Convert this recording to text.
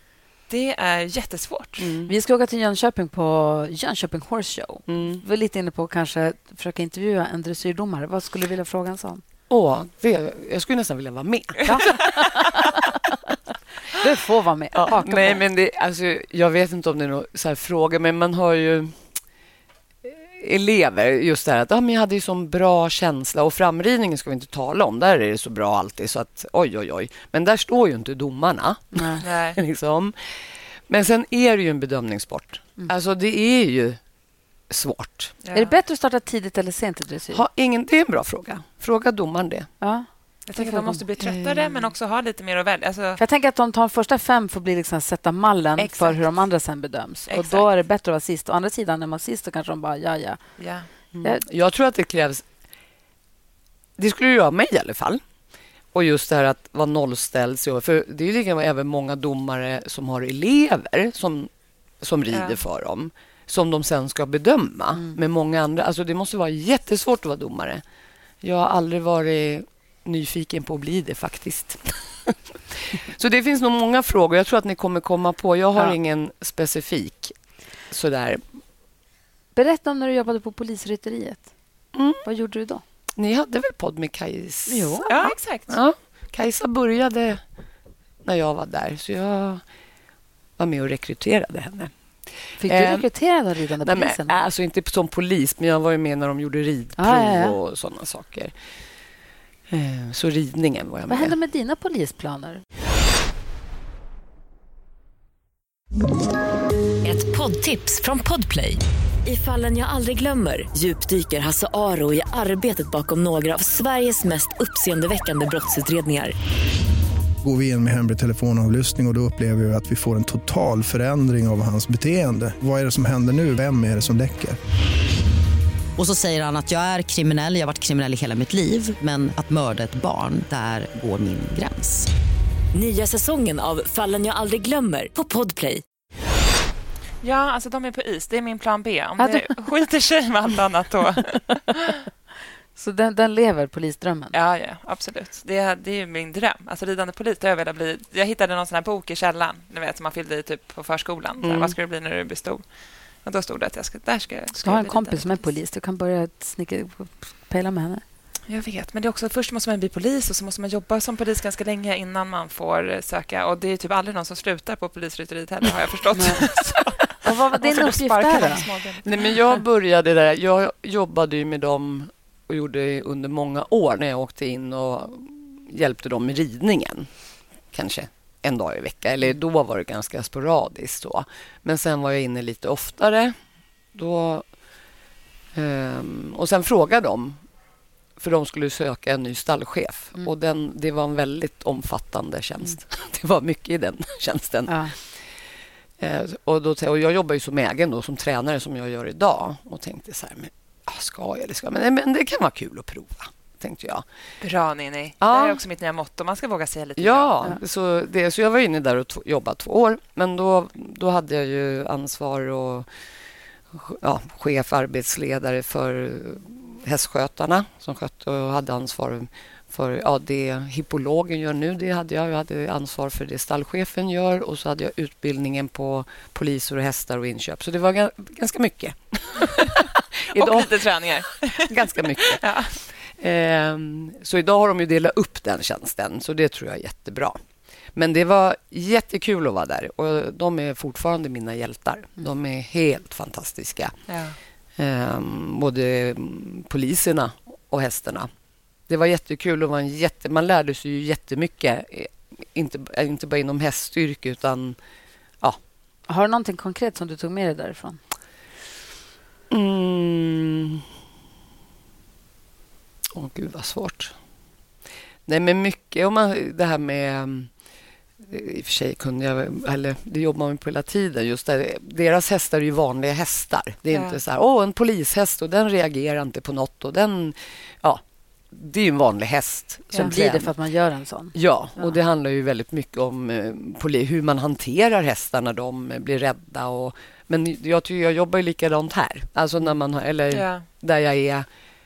Det är jättesvårt. Mm. Vi ska åka till Jönköping på Jönköping Horse Show. Mm. Vi är lite inne på att kanske försöka intervjua en dressyrdomare. Vad skulle du vilja fråga en sån? Åh, det, jag skulle nästan vilja vara med. Ja. du får vara med. Ja, nej, men det, alltså, jag vet inte om det är någon så fråga, men man har ju elever just det här att ah, men jag hade ju sån bra känsla och framridningen ska vi inte tala om. Där är det så bra alltid så att oj, oj, oj. Men där står ju inte domarna. Nej. liksom. Men sen är det ju en bedömningssport. Mm. Alltså det är ju svårt. Ja. Är det bättre att starta tidigt eller sent i dressyr? Ha, ingen, det är en bra fråga. Fråga domaren det. Ja. Jag tänker att de måste bli tröttare, mm. men också ha lite mer att välja. Alltså... jag tänker att de tar första fem att bli liksom sätta mallen Exakt. för hur de andra sen bedöms. Exakt. Och Då är det bättre att vara sist. Å andra sidan, när man är sist så kanske de bara, ja, ja. ja. Mm. Jag... jag tror att det krävs... Det skulle göra mig i alla fall. Och just det här att vara nollställd. För det är ju även många domare som har elever som, som rider ja. för dem som de sen ska bedöma mm. med många andra. Alltså det måste vara jättesvårt att vara domare. Jag har aldrig varit nyfiken på att bli det faktiskt. så det finns nog många frågor. Jag tror att ni kommer komma på. Jag har ja. ingen specifik sådär. Berätta om när du jobbade på polisrytteriet. Mm. Vad gjorde du då? Ni hade väl podd med Kajsa? Jo. Ja, exakt. Ja. Kajsa började när jag var där, så jag var med och rekryterade henne. Fick du eh, rekrytera den ridande polisen? Men, alltså inte som polis, men jag var med när de gjorde ridprov ah, ja, ja. och sådana saker. Eh, så ridningen var jag med. Vad hände med dina polisplaner? Ett poddtips från Podplay. I fallen jag aldrig glömmer djupdyker Hasse Aro i arbetet bakom några av Sveriges mest uppseendeväckande brottsutredningar går vi in med hemlig telefonavlyssning och, och då upplever vi att vi får en total förändring av hans beteende. Vad är det som händer nu? Vem är det som läcker? Och så säger han att jag är kriminell, jag har varit kriminell i hela mitt liv men att mörda ett barn, där går min gräns. Nya säsongen av Fallen jag aldrig glömmer på Podplay. Ja, alltså de är på is. Det är min plan B. Om det skiter sig med allt annat då. Så den, den lever, polisdrömmen? Ja, ja absolut. Det, det är min dröm. Alltså ridande polis, jag bli. Jag hittade någon sån här bok i källaren, ni vet, som man fyllde i typ på förskolan. Mm. vad ska du bli när du blir stor? Och då stod det att jag ska, där ska, ska, ska ha en kompis som är polis. Du kan börja snicka, pejla med henne. Jag vet, men det är också först måste man bli polis och så måste man jobba som polis ganska länge innan man får eh, söka. Och det är typ aldrig någon som slutar på polisrytteriet heller, har jag förstått. och vad var din uppgift där Nej, men Jag började där. Jag jobbade med dem och gjorde under många år när jag åkte in och hjälpte dem med ridningen. Kanske en dag i veckan. Eller då var det ganska sporadiskt. Då. Men sen var jag inne lite oftare. Då Um, och sen frågade de, för de skulle söka en ny stallchef. Mm. Och den, det var en väldigt omfattande tjänst. Mm. Det var mycket i den tjänsten. Ja. Uh, och, då, och jag jobbar ju som egen, då, som tränare, som jag gör idag. Och tänkte så här, men, ska jag eller ska men, men det kan vara kul att prova tänkte jag. Bra, Ninni. Ja. Det är också mitt nya motto. Man ska våga säga lite ja, bra. Så, det, så jag var inne där och jobbade två år. Men då, då hade jag ju ansvar och ja, chef, arbetsledare för hästskötarna som skötte och hade ansvar för ja, det hippologen gör nu. Det hade jag. Jag hade ansvar för det stallchefen gör och så hade jag utbildningen på poliser och hästar och inköp. Så det var ganska mycket. och lite träningar. ganska mycket. Ja. Ehm, så idag har de ju delat upp den tjänsten, så det tror jag är jättebra. Men det var jättekul att vara där och de är fortfarande mina hjältar. Mm. De är helt fantastiska. Ja. Ehm, både poliserna och hästarna. Det var jättekul och en jätte, man lärde sig ju jättemycket. Inte, inte bara inom häststyrka utan ja. Har du någonting konkret som du tog med dig därifrån? Mm. Åh, oh, gud vad svårt. Nej, men mycket om man, det här med... Eh, I och för sig kunde jag, eller det jobbar man på hela tiden. Just där, deras hästar är ju vanliga hästar. Det är ja. inte så här, åh, en polishäst och den reagerar inte på något och den... Ja, det är en vanlig häst. Sen blir det för att man gör en sån. Ja, och det handlar ju väldigt mycket om eh, hur man hanterar hästar när de blir rädda. Och, men jag, jag jobbar ju likadant här. Alltså när man, eller ja. där jag är